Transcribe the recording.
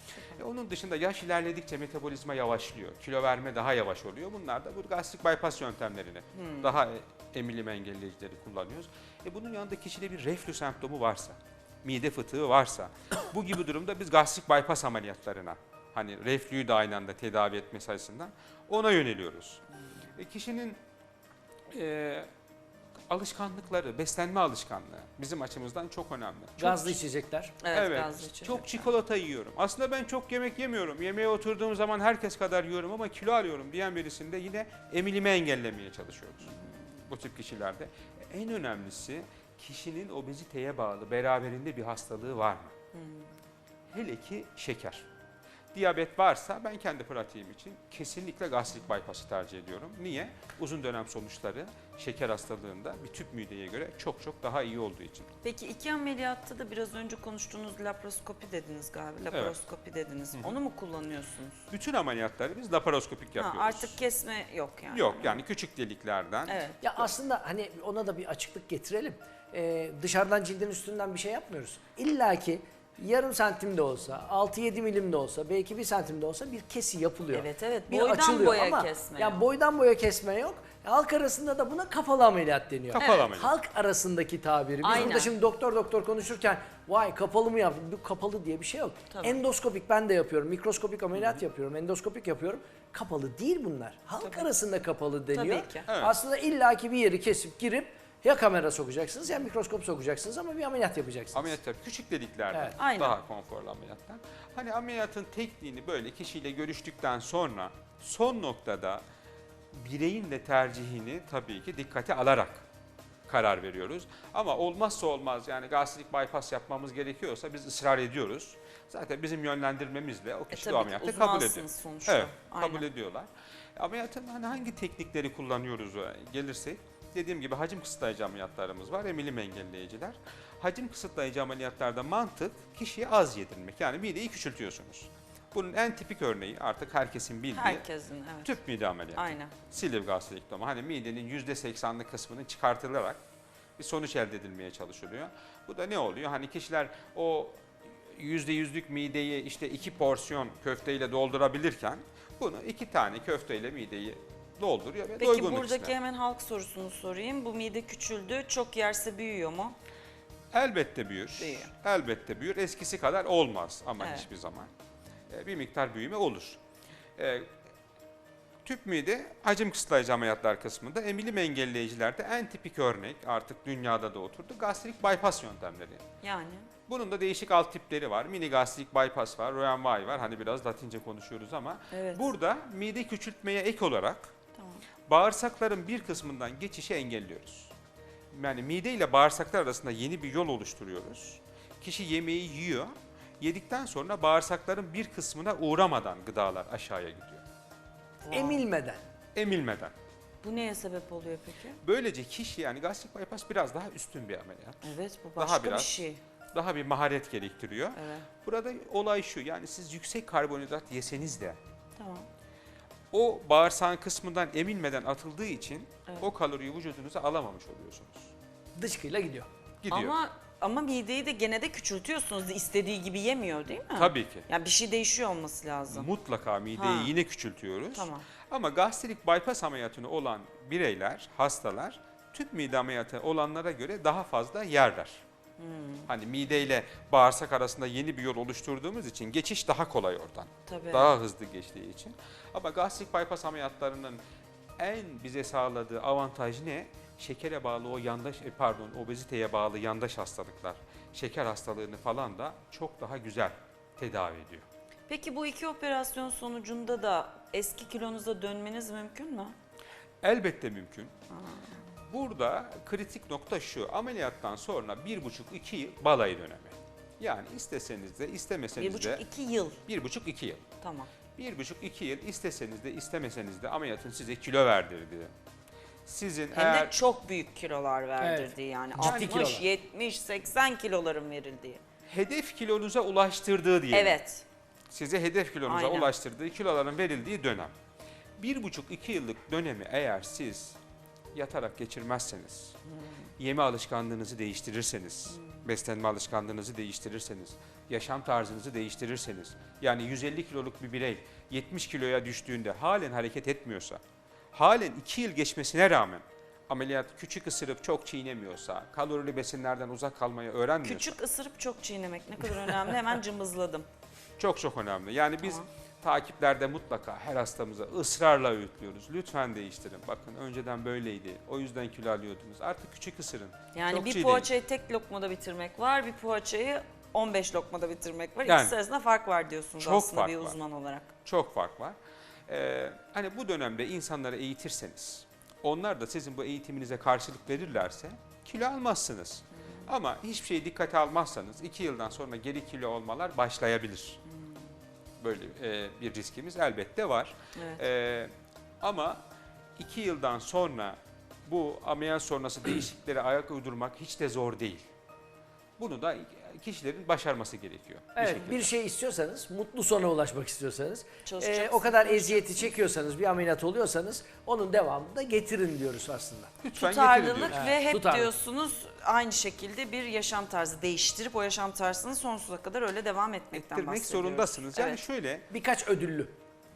E, onun dışında yaş ilerledikçe metabolizma yavaşlıyor. Kilo verme daha yavaş oluyor. Bunlar da bu gastrik bypass yöntemlerini Hmm. daha e, emilim engelleyicileri kullanıyoruz. E, bunun yanında kişide bir reflü semptomu varsa, mide fıtığı varsa bu gibi durumda biz gastrik bypass ameliyatlarına hani reflüyü de aynı anda tedavi etmesi açısından ona yöneliyoruz. E, kişinin e, alışkanlıkları, beslenme alışkanlığı bizim açımızdan çok önemli. Çok Gazlı içecekler. Evet, Evet, gazlı içecekler. çok çikolata yiyorum. Aslında ben çok yemek yemiyorum. Yemeğe oturduğum zaman herkes kadar yiyorum ama kilo alıyorum diyen birisinde yine emilimi engellemeye çalışıyoruz. Bu tip kişilerde. En önemlisi kişinin obeziteye bağlı beraberinde bir hastalığı var mı? Hele ki şeker. Diyabet varsa ben kendi pratiğim için kesinlikle gastrik bypass'ı tercih ediyorum. Niye? Uzun dönem sonuçları şeker hastalığında bir tüp mideye göre çok çok daha iyi olduğu için. Peki iki ameliyatta da biraz önce konuştuğunuz laparoskopi dediniz galiba. Laparoskopi dediniz. Onu mu kullanıyorsunuz? Bütün ameliyatları biz laparoskopik Ha, yapıyoruz. artık kesme yok yani. Yok yani küçük deliklerden. Evet. Ya aslında hani ona da bir açıklık getirelim. Ee, dışarıdan cildin üstünden bir şey yapmıyoruz. İlla ki yarım santim de olsa, 6-7 milim de olsa, belki 1 santim de olsa bir kesi yapılıyor. Evet, evet. Bir Boydan açılıyor boya ama kesme Ya yok. boydan boya kesme yok. Halk arasında da buna kapalı ameliyat deniyor. Kapalı Evet. ameliyat. Halk arasındaki tabiri. Biz Aynen. burada şimdi doktor doktor konuşurken vay kapalı mı yaptın? Bu kapalı diye bir şey yok. Tabii. Endoskopik ben de yapıyorum. Mikroskopik ameliyat yapıyorum. Endoskopik yapıyorum. Kapalı değil bunlar. Halk arasında kapalı deniyor. Tabii ki. Evet. Aslında illaki bir yeri kesip girip ya kamera sokacaksınız ya mikroskop sokacaksınız ama bir ameliyat yapacaksınız. Ameliyatlar küçük deliklerden Evet. Aynen. daha konforlu ameliyatlar. Hani ameliyatın tekniğini böyle kişiyle görüştükten sonra son noktada bireyin de tercihini tabii ki dikkate alarak karar veriyoruz. Ama olmazsa olmaz yani gastrik bypass yapmamız gerekiyorsa biz ısrar ediyoruz. Zaten bizim yönlendirmemizle o kişi de o E, tabii ki ameliyatı kabul ediyor. uzmansınız sonuçta. Evet, kabul Aynen. ediyorlar. Ameliyatın hani hangi teknikleri kullanıyoruz e, gelirsek dediğim gibi hacim kısıtlayıcı ameliyatlarımız var, emilim engelleyiciler. Hacim kısıtlayıcı ameliyatlarda mantık kişiye az yedirmek. Yani mideyi küçültüyorsunuz. Bunun en tipik örneği artık herkesin bildiği Herkesin evet. tüp mide ameliyatı. Aynen. Silivri gastrektomi. Hani midenin %80'lik kısmının çıkartılarak bir sonuç elde edilmeye çalışılıyor. Bu da ne oluyor? Hani kişiler o %100'lük mideyi işte iki porsiyon köfteyle doldurabilirken bunu iki tane köfteyle mideyi dolduruyor ve Peki doygunluk buradaki ister. hemen halk sorusunu sorayım. Bu mide küçüldü. Çok yerse büyüyor mu? Elbette büyür. Büyüyor. Elbette büyür. Eskisi kadar olmaz ama Evet. hiçbir zaman. Ee, Bir miktar büyüme olur. Ee, Tüp mide hacim kısıtlayıcı ameliyatlar kısmında emilim engelleyicilerde en tipik örnek artık dünyada da oturdu. Gastrik bypass yöntemleri. Yani. Bunun da değişik alt tipleri var. Mini gastrik bypass var, Royan-Way var. Hani biraz Latince konuşuyoruz ama Evet. burada mide küçültmeye ek olarak. Bağırsakların bir kısmından geçişi engelliyoruz. Yani mide ile bağırsaklar arasında yeni bir yol oluşturuyoruz. Kişi yemeği yiyor. Yedikten sonra bağırsakların bir kısmına uğramadan gıdalar aşağıya gidiyor. Emilmeden. Emilmeden. Bu neye sebep oluyor peki? Böylece kişi yani gastrik bypass biraz daha üstün bir ameliyat. Evet bu Daha başka biraz. bir şey. Daha bir maharet gerektiriyor. Evet. Burada olay şu yani siz yüksek karbonhidrat yeseniz de Tamam. O bağırsağın kısmından emilmeden atıldığı için Evet. o kaloriyi vücudunuza alamamış oluyorsunuz. Dışkıyla gidiyor. Gidiyor. Ama ama mideyi de gene de küçültüyorsunuz. İstediği gibi yemiyor değil mi? Tabii ki. Yani bir şey değişiyor olması lazım. Mutlaka mideyi Ha. yine küçültüyoruz. Tamam. Ama gastrik bypass ameliyatını olan bireyler, hastalar tüp mide ameliyatı olanlara göre daha fazla yerler. Hmm. Hani mideyle bağırsak arasında yeni bir yol oluşturduğumuz için geçiş daha kolay oradan. Tabii. Daha hızlı geçtiği için. Ama gastrik bypass ameliyatlarının en bize sağladığı avantaj ne? Şekere bağlı o yandaş, e, pardon obeziteye bağlı yandaş hastalıklar, şeker hastalığını falan da çok daha güzel tedavi ediyor. Peki bu iki operasyon sonucunda da eski kilonuza dönmeniz mümkün mü? Elbette mümkün. Burada kritik nokta şu. Ameliyattan sonra bir buçuk iki yıl balayı dönemi. Yani isteseniz de Bir istemeseniz buçuk de iki yıl. bir buçuk iki yıl. Tamam. Bir buçuk iki yıl isteseniz de istemeseniz de ameliyatın size kilo verdirdi. Sizin Hem eğer de çok büyük kilolar verdirdiği yani. Ciddi 60, kilolar. 70, 80 kiloların verildiği. hedef kilonuza ulaştırdığı diye. Evet. Size hedef kilonuza Aynen. ulaştırdığı kiloların verildiği dönem. Bir buçuk iki yıllık dönemi eğer siz yatarak geçirmezseniz, yeme alışkanlığınızı değiştirirseniz, beslenme alışkanlığınızı değiştirirseniz, yaşam tarzınızı değiştirirseniz, yani 150 kiloluk bir birey 70 kiloya düştüğünde halen hareket etmiyorsa, halen 2 yıl geçmesine rağmen ameliyat küçük ısırıp çok çiğnemiyorsa, kalorili besinlerden uzak kalmayı öğrenmiyorsa, Küçük ısırıp çok çiğnemek ne kadar önemli hemen cımızladım. Çok çok önemli. Yani biz Tamam. Takiplerde mutlaka her hastamıza ısrarla öğütlüyoruz. Lütfen değiştirin. Bakın önceden böyleydi. O yüzden kilo alıyordunuz. Artık küçük ısırın. Yani Çok bir poğaçayı tek lokmada bitirmek var, bir poğaçayı 15 lokmada bitirmek var. Yani. İkisi arasında fark var diyorsunuz Çok aslında fark bir var. uzman olarak. Çok fark var. Ee, hani bu dönemde insanları eğitirseniz, onlar da sizin bu eğitiminize karşılık verirlerse kilo almazsınız. Ama hiçbir şeyi dikkate almazsanız iki yıldan sonra geri kilo olmalar başlayabilir. Böyle e, bir riskimiz elbette var. Evet. Ee, ama iki yıldan sonra bu ameliyat sonrası değişikliklere ayak uydurmak hiç de zor değil. Bunu da kişilerin başarması gerekiyor. bir Evet şekilde. bir şey istiyorsanız, mutlu sona ulaşmak istiyorsanız, e, o kadar eziyeti çekiyorsanız, bir ameliyat oluyorsanız onun devamını da getirin diyoruz aslında. Lütfen getirin Tutarlılık diyoruz. ve hep tutarlı. diyorsunuz aynı şekilde bir yaşam tarzı değiştirip o yaşam tarzını sonsuza kadar öyle devam etmekten Ettirmek bahsediyoruz. zorundasınız. Yani Evet. şöyle, Birkaç ödüllü.